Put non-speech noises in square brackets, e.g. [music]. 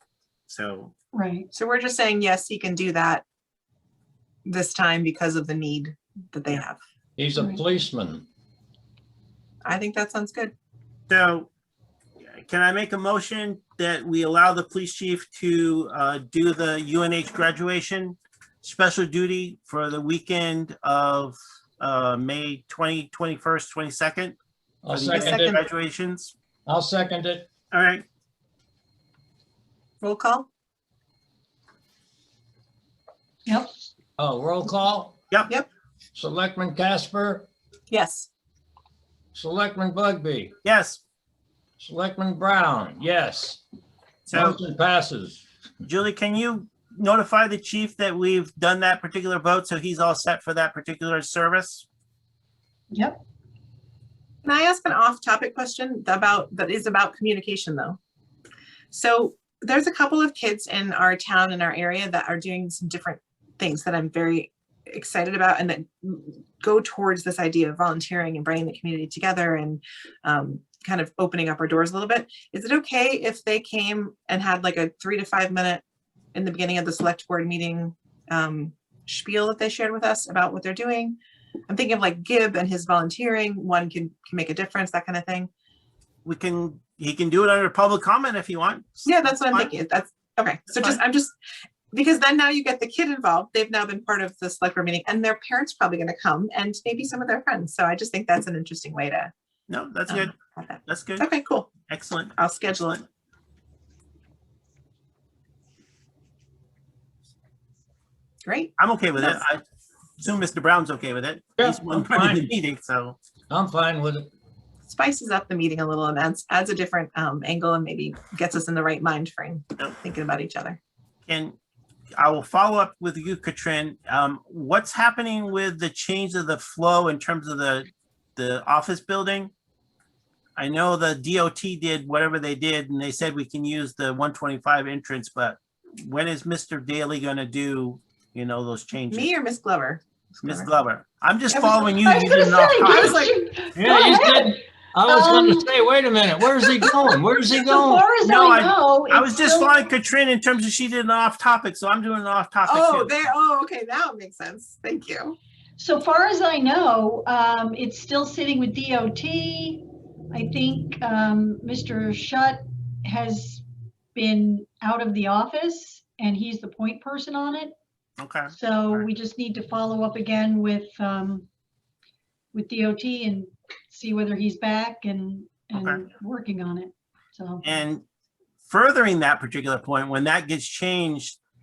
so, Right, So we're just saying, yes, he can do that this time because of the need that they have. He's a Right. policeman. I think that sounds good. so can I make a motion that we allow the police chief to uh, do the UNH graduation special duty for the weekend of uh, May 20, 21st, 22nd? I'll for the second UNH it. Second. Graduations, I'll second it. all right, Roll call? yep, Oh, roll call? Yep. Yep. Selectman Casper, Yes. Selectman Bugby, yes, Selectman Brown, yes. so Motion passes. Julie, can you notify the chief that we've done that particular vote, so he's all set for that particular service? yep. Can I ask an off-topic question about, that is about communication though? So there's a couple of kids in our town, in our area that are doing some different things that I'm very excited about and that go towards this idea of volunteering and bringing the community together and um, kind of opening up our doors a little bit. Is it okay if they came and had like a three to five minute in the beginning of the select board meeting um, spiel that they shared with us about what they're doing? I'm thinking of like Gibb and his volunteering, one can, can make a difference, that kind of thing. We can, he can do it under public comment if you want. Yeah, that's what I'm Fine. thinking. That's, okay, so That's just, I'm just, because then now you get the kid involved. They've now been part of the select board meeting and their parents probably gonna come and maybe some of their friends. So I just think that's an interesting way to. No, that's um, good, have that. that's good, Okay, cool. excellent, I'll schedule it. excellent. Great. I'm okay with it. I assume Mr. Brown's okay with it. Yeah, He's one I'm part of the fine. meeting, so, I'm fine with it. Spices up the meeting a little and adds, adds a different um, angle and maybe gets us in the right mind frame, Yep. thinking about each other. and I will follow up with you, Katrin. Um, what's happening with the change of the flow in terms of the, the office building? I know the DOT did whatever they did, and they said we can use the one twenty-five entrance, but when is Mr. Daly gonna do, you know, those changes? Me or Miss Glover? Ms. Glover, I'm just I was- following you. I was You gonna didn't off say, topic. I was like, Yeah, he's ahead. good. I was Um, gonna say, wait a minute, where's he going? [laughs] Where's he As going? far as No, I I- know. I it's was just still- following Katrin in terms of she did an off topic, so I'm doing an off topic Oh, too. there, oh, okay, now it makes sense. Thank you. So far as I know, um, it's still sitting with DOT. I think, um, Mr. Shutt has been out of the office and he's the point person on it. Okay. So Alright. we just need to follow up again with, um, with DOT and see whether he's back and, and Okay. working on it. So, And furthering that particular point, when that gets changed,